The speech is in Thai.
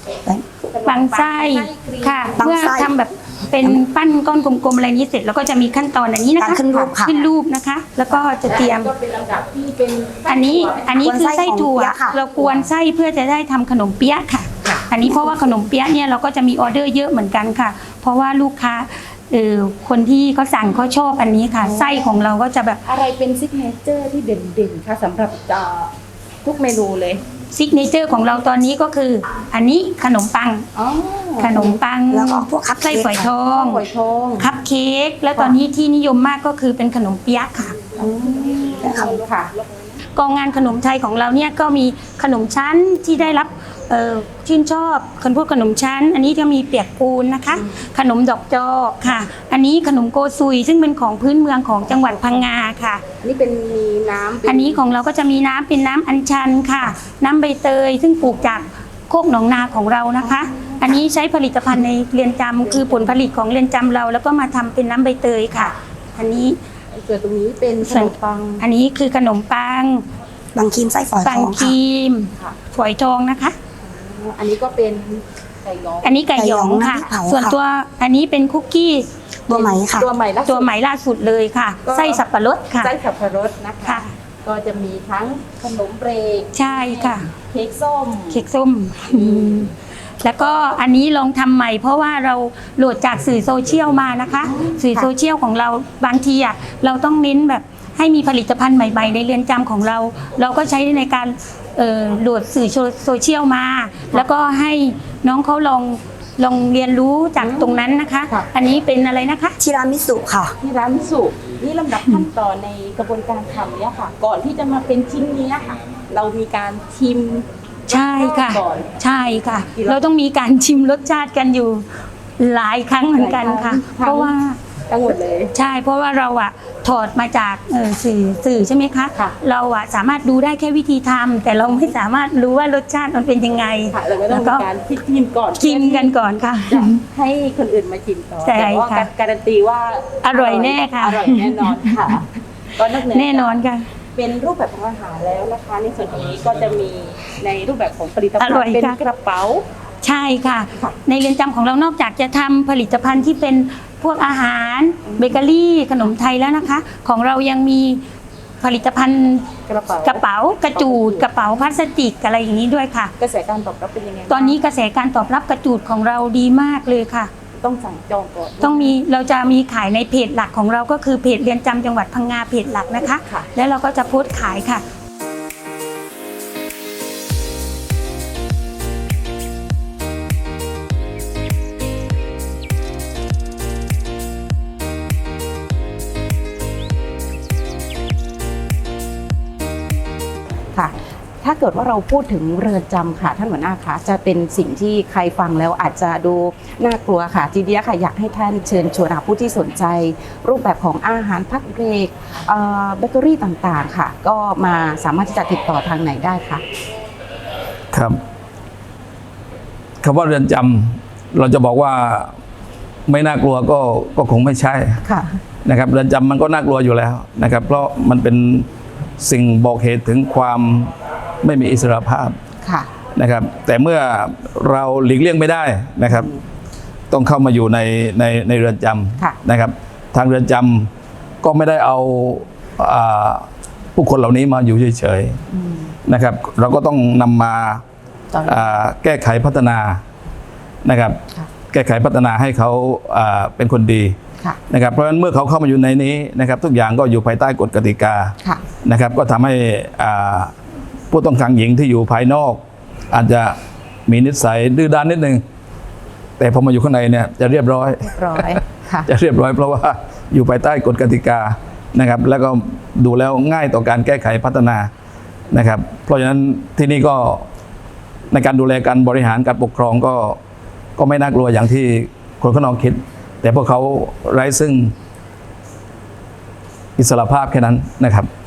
บางไส้ค่ะบางเพื่อไส้ทำแบบเป็นปั้นก้อนกลมๆอะไรนี้เสร็จแล้วก็จะมีขั้นตอนอันนี้นะคะการขึ้นรูปค่ะ ขึ้นรูปนะคะ แล้วก็จะเตรียม ก็เป็นลำดับที่เป็นอันนี้อันนี้คือไส้ถั่ว กวนไส้ของเปี๊ยะค่ะ เรากวนไส้เพื่อจะได้ทำขนมเปี๊ยะค่ะ อันนี้เพราะว่าขนมเปี๊ยะเนี่ยเราก็จะมีออเดอร์เยอะเหมือนกันค่ะ เพราะว่าลูกค้า เออคนที่เขาสั่งเขาชอบอันนี้ค่ะ ไส้ของเราก็จะแบบอะไรเป็นซิกเนเจอร์ที่เด่นๆคะสำหรับอ่าทุกเมนูเลยซิกเนเจอร์ของเราตอนนี้ก็คือ อันนี้ขนมปัง อ๋อขนมปังแล้วก็พวกคัพเค้ไส้ก ฝอยทองหอยทองคัพเค้กแล้วตอนนี้ที่นิยมมากก็คือเป็นขนมเปี๊ยะค่ะค่ะ กองงานขนมไทยของเราเนี่ยก็มีขนมชั้นที่ได้รับ เอ่อชื่นชอบคนพวกขนมชั้น อันนี้จะมีเปียกปูนนะคะ ขนมดอกจอกค่ะ อันนี้ขนมโกซุยซึ่งเป็นของพื้นเมืองของจังหวัดพังงาค่ะนี่เป็นมีน้ำเป็อันนี้ของเราก็จะมีน้ำเป็นน้ำอัญชันค่ะ น้ำใบเตย ซึ่งปลูกจากโคกหนองนาของเรานะคะ อันนี้ใช้ผลิตภัณฑ์ในเรือนจำคือผลผลิตของเรือนจำเรา แล้วก็มาทำเป็นน้ำใบเตยค่ะ อันนี้ส่วนตรงนี้เป็นขนมปัง อันนี้คือขนมปังบางครีมไส้ฝอยปัทงองคค่ะรีมค่ะฝอยทองนะคะ อันนี้ก็เป็นไก่ยองอันนี้ไก่หยองค่ะ ส่วนตัวอันนี้เป็นคุกกี้ ตัวไหมค่ะ ตัวใหม่ล่าสุด ตัวใหม่ล่าสุดเลยค่ะ ก็ ไส้สับปะรดค่ะ ไส้สับปะรดนะคะค่ะก็จะมีทั้งขนมเบรกใช่ค่ะ เค้กส้ม เค้กส้มอืมแล้วก็อันนี้ลองทำใหม่ เพราะว่าเราโหลดจากสื่อโซเชียลมานะคะ สื่อโซเชียลของเราบางทีอะเราต้องเน้นแบบให้มีผลิตภัณฑ์ใหม่ ๆ ในเรือนจำของเรา เราก็ใช้ในการเอ่อ โหลดสื่อโซเชียลมา แล้วก็ให้น้องเขาลองลองเรียนรู้จากตรงนั้นนะคะอันนี้เป็นอะไรนะคะทีรามิสุค่ะ ที่ร้านมิสุนี่ลำดับขั้นตอนในกระบวนการทำเนี่ยค่ะ ก่อนที่จะมาเป็นชิ้นเนี้ยค่ะ เรามีการชิมใช่ค่ะ ก่อน ใช่ค่ะ กี่รอบเราต้องมีการชิมรสชาติกันอยู่หลายครั้งเหมือนกันค่ะ หลายครั้ง เพราะว่า ทั้งหมดเลย ใช่เพราะว่าเราอะถอดมาจากเอ่อสื่อสื่อใช่ไหมคะค่ะ เราอะสามารถดูได้แค่วิธีทำแต่เราไม่สามารถรู้ว่ารสชาติมันเป็นยังไงค่ะเราก็ต้องแล้วมีการคิดชิมก่อนกินกันก่อนค่ะ จะให้คนอื่นมาชิมต่อใช่แต่ว่าค่ะการันตีว่าอร่อยแน่ค่ะ อร่อยแน่นอนค่ะก็นอกเหนือแน่นอนค่ะ เป็นรูปแบบของอาหารแล้วนะคะ ในส่วนตรงนี้ก็จะมีในรูปแบบของผลิตภัณอร่อยฑ์เป็นค่ะกระเป๋า ใช่ค่ะ ค่ะในเรือนจำของเรานอกจากจะทำผลิตภัณฑ์ที่เป็น พวกอาหารเบเกอรี่ขนมไทยแล้วนะคะ ของเรายังมีผลิตภัณฑ์กระเป๋ากระเป๋ากระจูดกระเป๋าพลาสติกอะไรอย่างนี้ด้วยค่ะ กระแสการตอบรับเป็นยังไงบ้างตอนนี้กระแสการตอบรับกระจูดของเราดีมากเลยค่ะ ต้องสั่งจองก่อน ต้องมีเราจะมีขายในเพจหลักของเราก็คือเพจเรียนจำจังหวัดพังงาเพจหลักนะคะ ค่ะ แล้วเราก็จะโพสต์ขายค่ะค่ะ ถ้าเกิดว่าเราพูดถึงเรือนจำค่ะท่านหัวหน้าคะจะเป็นสิ่งที่ใครฟังแล้วอาจจะดูน่ากลัวค่ะทีเดียวค่ะอยากให้ท่านเชิญชวนหาผู้ที่สนใจ รูปแบบของอาหารพักเบรกเอ่อเบเกอรี่ต่างๆค่ะ ก็มาสามารถที่จะติดต่อทางไหนได้คะครับคำว่าเรือนจำเราจะบอกว่าไม่น่ากลัวก็ก็คงไม่ใช่ค่ะนะครับเรือนจำมันก็น่ากลัวอยู่แล้วนะครับ เพราะมันเป็นสิ่งบอกเหตุถึงความ ไม่มีอิสรภาพค่ะนะครับแต่เมื่อเราหลีกเลี่ยงไม่ได้นะครับ ต้องเข้ามาอยู่ในในในเรือนจค่ะำนะครับ ทางเรือนจำก็ไม่ได้เอาอ่าผู้คนเหล่านี้มาอยู่เฉยๆนะครับ เราก็ต้องนำมาตอนอ่าแก้ไขพัฒนานะครับค่ะแก้ไขพัฒนาให้เขาอ่าเป็นคนดีค่ะนะครับเพราะฉะนั้นเมื่อเขาเข้ามาอยู่ในนี้นะครับ ทุกอย่างก็อยู่ภายใต้กฎกติกาค่ะนะครับ ก็ทำให้อ่า ผู้ต้องขังหญิงที่อยู่ภายนอก อาจจะมีนิสัยดื้อด้านนิดนึง แต่พอมาอยู่ข้างในเนี่ยจะเรียบร้อย ร้อยค่ะ จะเรียบร้อยเพราะว่าอยู่ภายใต้กฎกติกานะครับ แล้วก็ดูแล้วง่ายต่อการแก้ไขพัฒนานะครับ เพราะฉะนั้นที่นี่ก็ในการดูแลการบริหารการปกครองก็ก็ไม่น่ากลัวอย่างที่คนข้างนอกคิด แต่พวกเขาไร้ซึ่งอิสระภาพแค่นั้นนะครับ